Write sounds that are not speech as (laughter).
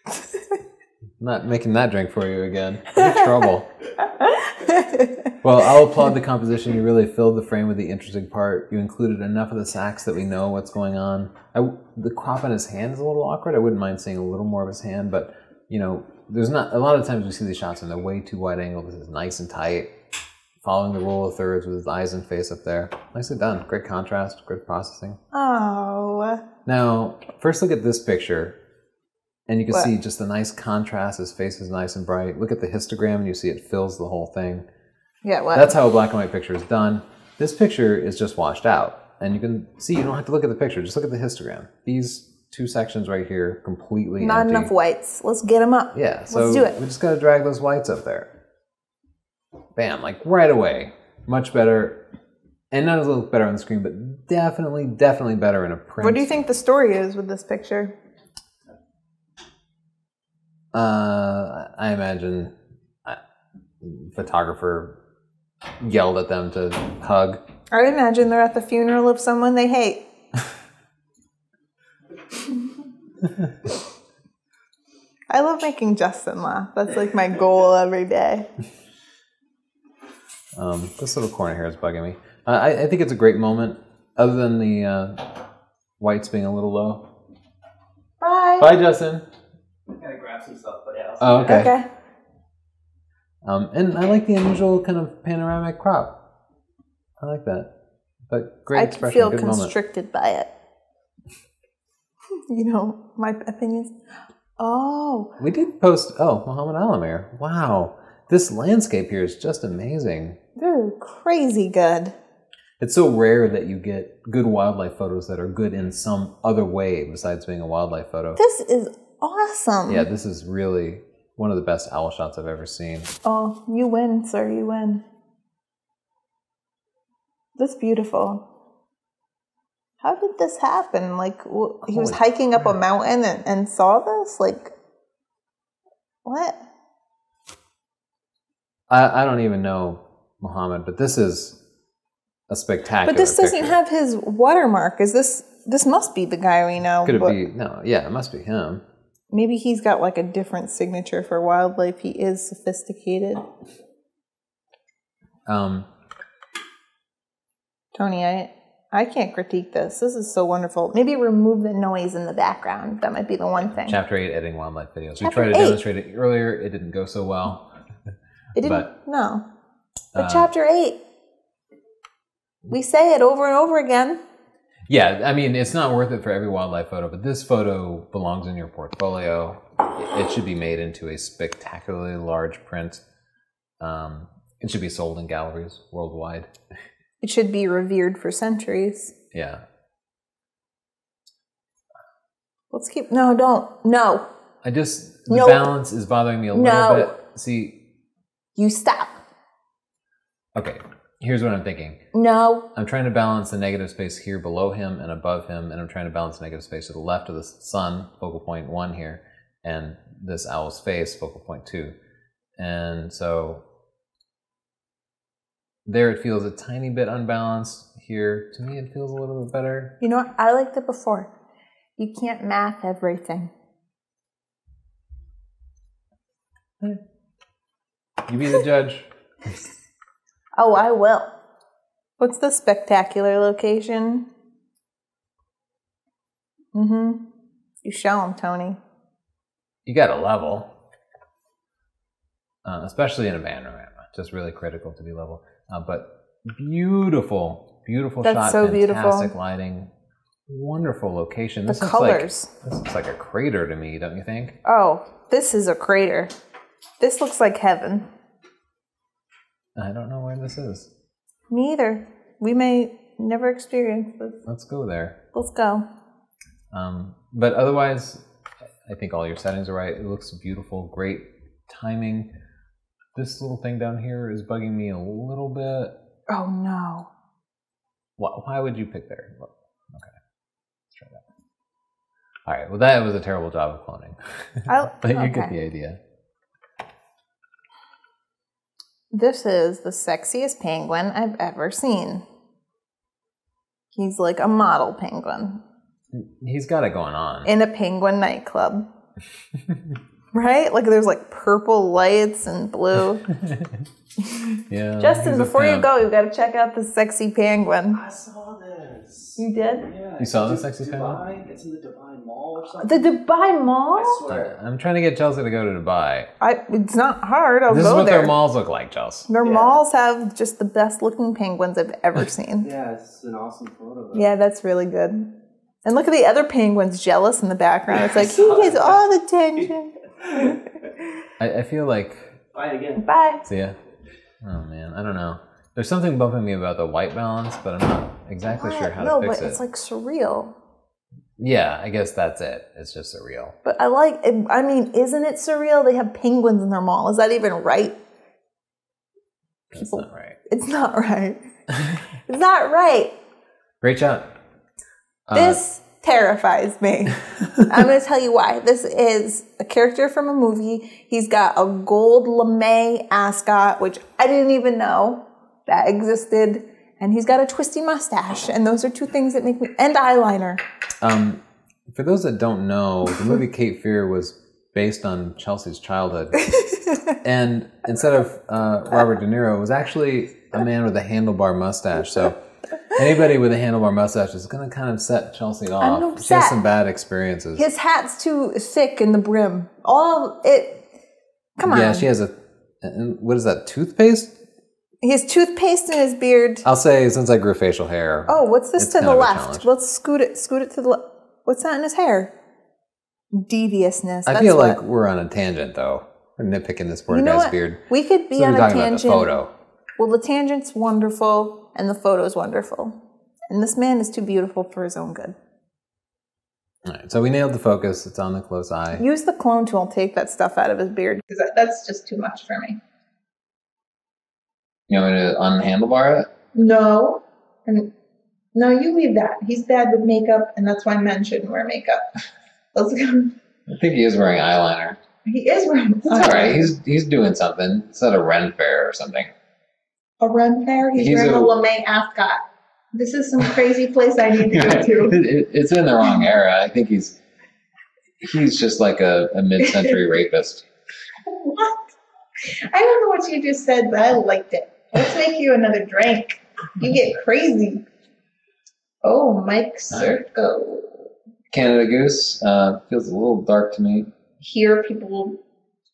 (laughs) Not making that drink for you again. (laughs) Trouble. well, I'll applaud the composition. You really filled the frame with the interesting part. You included enough of the sax that we know what's going on. I, the crop on his hand is a little awkward. I wouldn't mind seeing a little more of his hand, but you know, there's not a lot of times we see these shots and they're way too wide angle. This is nice and tight, following the rule of thirds with his eyes and face up there. Nicely done. Great contrast. Great processing. Oh. Now, first look at this picture, and you can What? see just the nice contrast. His face is nice and bright. Look at the histogram, and you see it fills the whole thing. Yeah, what? That's how a black and white picture is done. This picture is just washed out, and you can see you don't have to look at the picture. Just look at the histogram. These two sections right here, completely Not empty. enough whites. Let's get them up. Yeah, so Let's do it. we just got to drag those whites up there. Bam, like right away. Much better. And not as look better on the screen, but definitely, definitely better in a print. What do you think the story is with this picture? Uh, I imagine uh, photographer yelled at them to hug. I imagine they're at the funeral of someone they hate. (laughs) I love making Justin laugh. That's like my goal every day. Um, this little corner here is bugging me. Uh, I, I think it's a great moment, other than the uh, whites being a little low. Bye. Bye, Justin. I'm gonna grab some stuff, but yeah. Oh, okay. Okay. Um, and I like the unusual kind of panoramic crop. I like that. But great I expression, feel good moment. constricted by it. (laughs) you know, my opinions. Oh, We did post. Oh, Muhammad Alamir. Wow, this landscape here is just amazing. they're crazy good. It's so rare that you get good wildlife photos that are good in some other way besides being a wildlife photo. This is awesome. Yeah, this is really one of the best owl shots I've ever seen. Oh, you win, sir. You win. That's beautiful. How did this happen? Like, wh- he was Holy hiking up a mountain and, and saw this? Like, what? I, I don't even know Muhammad, but this is a spectacular. But this doesn't picture. have his watermark. Is this? This must be the guy we know. Could it but be? No, yeah, it must be him. Maybe he's got like a different signature for wildlife. He is sophisticated. Um, Tony, I I can't critique this. This is so wonderful. Maybe remove the noise in the background. That might be the one thing. chapter eight, editing wildlife videos. we tried to eight. demonstrate it earlier. It didn't go so well. It didn't. but- no. But Uh, chapter eight, we say it over and over again. Yeah, I mean, it's not worth it for every wildlife photo, but this photo belongs in your portfolio. It should be made into a spectacularly large print. Um, it should be sold in galleries worldwide. It should be revered for centuries. Yeah. Let's keep. No, don't. No, I just, the balance is bothering me a little No. bit. See, you stop. okay, here's what I'm thinking. No, I'm trying to balance the negative space here below him and above him, and I'm trying to balance the negative space to the left of the sun, focal point one here, and this owl's face, focal point two. And so there it feels a tiny bit unbalanced. Here, to me, it feels a little bit better. you know what? I liked it before. You can't math everything. Eh. You be the judge. (laughs) Oh, I will. What's the spectacular location? Mm-hmm. You show him, Tony. You got a level, uh, especially in a panorama. Just really critical to be level. Uh, but beautiful, beautiful That's shot. so beautiful. Fantastic lighting. Wonderful location. The This looks colors. Like, this looks like a crater to me, don't you think? Oh, this is a crater. This looks like heaven. I don't know where this is. Me either. We may never experience this. Let's go there. Let's go. Um, but otherwise, I think all your settings are right. It looks beautiful. Great timing. This little thing down here is bugging me a little bit. Oh no. Why, why would you pick there? Okay, let's try that. All right. Well, that was a terrible job of cloning, (laughs) but you get the idea. This is the sexiest penguin I've ever seen. He's like a model penguin He's got it going on. in a penguin nightclub. (laughs) right? Like there's like purple lights and blue. (laughs) yeah. Justin, before you go, you've gotta check out the sexy penguin. I saw this. You did? Yeah. You saw the sexy in penguin? Dubai. It's in the Dubai Mall or The. Dubai Mall? I swear. I'm trying to get Chelsea to go to Dubai. I, it's not hard. I'll This is what there. their malls look like, Chelsea. Their Yeah. malls have just the best looking penguins I've ever (laughs) seen. Yeah, it's an awesome photo. Though. yeah, that's really good. And look at the other penguins jealous in the background. It's like, (laughs) he saw gets all the attention. (laughs) I, I feel like. Bye again. Bye. See ya. Oh man, I don't know. There's something bumping me about the white balance, but I'm not exactly sure how no, to fix it. No, but it's like surreal. yeah, I guess that's it. It's just surreal. But I like, I mean, isn't it surreal? They have penguins in their mall. Is that even right? People- not right. It's not right. it's not right. (laughs) Great shot. Uh, This terrifies me. (laughs) I'm going to tell you why. This is a character from a movie. He's got a gold lame ascot, which I didn't even know that existed. And he's got a twisty mustache. And those are two things that make me, and eyeliner. Um, for those that don't know, the movie (laughs) Cape Fear was based on Chelsea's childhood, (laughs) and instead of uh, Robert De Niro, it was actually a man with a handlebar mustache. So anybody with a handlebar mustache is going to kind of set Chelsea off. She has some bad experiences. His hat's too thick in the brim. All it. Come on. yeah, she has a. What is that? Toothpaste? He has toothpaste in his beard. I'll say since I grew facial hair. Oh, what's this to the left? Let's scoot it. Scoot it to the left. What's that in his hair? Deviousness. I That's feel what. like we're on a tangent though. We're nitpicking this poor you know guy's what? beard. We could be So on we're a tangent. the photo. Well, the tangent's wonderful and the photo's wonderful. And this man is too beautiful for his own good. All right, so we nailed the focus. It's on the close eye. Use the clone tool, take that stuff out of his beard. Because that's just too much for me. You want me to unhandlebar it? No. And no, you leave that. He's bad with makeup, and that's why men shouldn't wear makeup. (laughs) Let's go. I think he is wearing eyeliner. He is wearing It's all right. He's he's doing something. It's at a Ren fair or something. a run fair. He's, He's wearing a, a- lamé ascot. This is some crazy place I need to go to. (laughs) It- it- it's in the wrong era. I think he's he's just like a, a mid-century (laughs) rapist. What? I don't know what you just said, but I liked it. Let's make you another drink. You get crazy. Oh, Mike Circo. Canada Goose uh, feels a little dark to me. Here, people